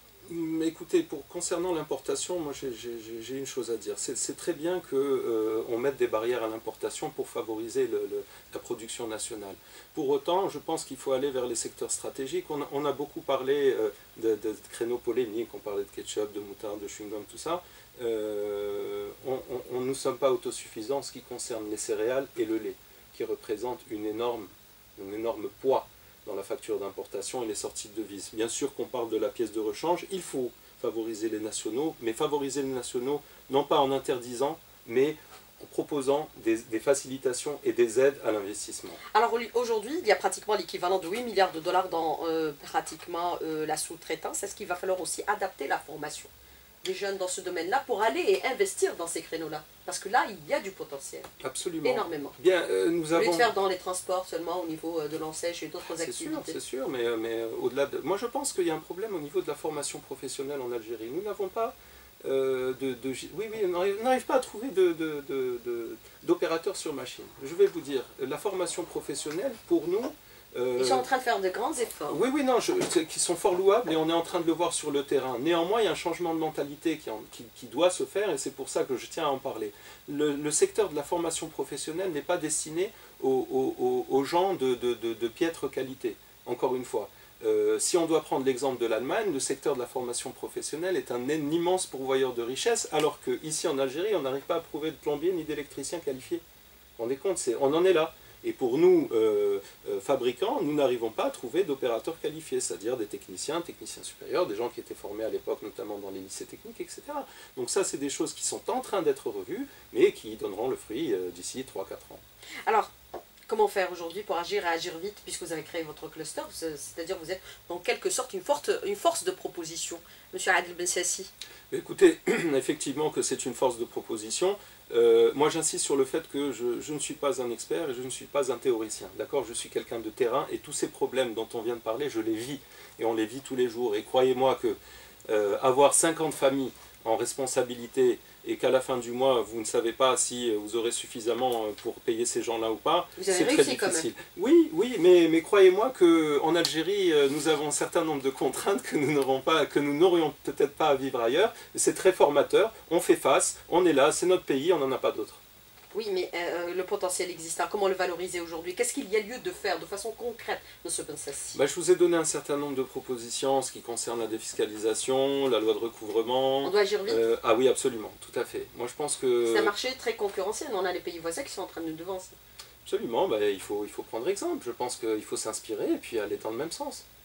Écoutez, concernant l'importation, moi j'ai une chose à dire. C'est très bien qu'on euh, mette des barrières à l'importation pour favoriser la production nationale. Pour autant, je pense qu'il faut aller vers les secteurs stratégiques. On a, beaucoup parlé euh, de, créneaux polémiques, on parlait de ketchup, de moutarde, de chewing-gum, tout ça. Euh, on ne sommes pas autosuffisants en ce qui concerne les céréales et le lait, qui représentent une énorme, un énorme poids dans la facture d'importation et les sorties de devises. Bien sûr qu'on parle de la pièce de rechange, il faut favoriser les nationaux, mais favoriser les nationaux non pas en interdisant, mais en proposant des, facilitations et des aides à l'investissement. Alors aujourd'hui, il y a pratiquement l'équivalent de 8 milliards de dollars dans euh, pratiquement euh, la sous-traitance. Est-ce qu'il va falloir aussi adapter la formation? Des jeunes dans ce domaine-là pour aller et investir dans ces créneaux-là. Parce que là, il y a du potentiel. Absolument. Énormément. Bien, euh, nous avons... Au lieu de faire dans les transports seulement au niveau euh, de l'enseigne et d'autres activités. C'est sûr, mais, euh, mais au-delà de... Moi, je pense qu'il y a un problème au niveau de la formation professionnelle en Algérie. Nous n'avons pas de, de, Oui, oui, on n'arrive pas à trouver d'opérateurs sur machine. Je vais vous dire, la formation professionnelle, pour nous, ils sont en train de faire de grands efforts. Oui, oui, non, qui sont fort louables et on est en train de le voir sur le terrain. Néanmoins, il y a un changement de mentalité qui, doit se faire et c'est pour ça que je tiens à en parler. Le, secteur de la formation professionnelle n'est pas destiné aux, gens de, piètre qualité, encore une fois. Euh, si on doit prendre l'exemple de l'Allemagne, le secteur de la formation professionnelle est un immense pourvoyeur de richesses, alors qu'ici en Algérie, on n'arrive pas à trouver de plombier ni d'électricien qualifié. Vous vous rendez compte, on en est là. Et pour nous, euh, euh, fabricants, nous n'arrivons pas à trouver d'opérateurs qualifiés, c'est-à-dire des techniciens, techniciens supérieurs, des gens qui étaient formés à l'époque, notamment dans les lycées techniques, etc. Donc ça, c'est des choses qui sont en train d'être revues, mais qui donneront le fruit euh, d'ici 3-4 ans. Alors, comment faire aujourd'hui pour agir et agir vite, puisque vous avez créé votre cluster? C'est-à-dire que vous êtes en quelque sorte une, forte, une force de proposition, Monsieur Adel Bensassi. Écoutez, effectivement que c'est une force de proposition. Euh, moi, j'insiste sur le fait que je, ne suis pas un expert et je ne suis pas un théoricien. D'accord Je suis quelqu'un de terrain et tous ces problèmes dont on vient de parler, je les vis et on les vit tous les jours. Et croyez-moi que euh, avoir 50 familles en responsabilité et qu'à la fin du mois, vous ne savez pas si vous aurez suffisamment euh, pour payer ces gens-là ou pas, c'est très difficile. Oui, oui, mais, mais croyez-moi qu'en Algérie, euh, nous avons un certain nombre de contraintes que nous n'aurons pas, que nous n'aurions peut-être pas à vivre ailleurs. C'est très formateur, on fait face, on est là, c'est notre pays, on n'en a pas d'autre. Oui, mais euh, le potentiel existant, comment le valoriser aujourd'hui? Qu'est-ce qu'il y a lieu de faire de façon concrète, M. Bensassi bah, Je vous ai donné un certain nombre de propositions en ce qui concerne la défiscalisation, la loi de recouvrement. On doit agir vite? Euh, Ah oui, absolument, tout à fait. Moi, je pense que... C'est un marché très concurrentiel, on a les pays voisins qui sont en train de nous devancer. Absolument, bah, il, faut, il faut prendre exemple. Je pense qu'il faut s'inspirer et puis aller dans le même sens.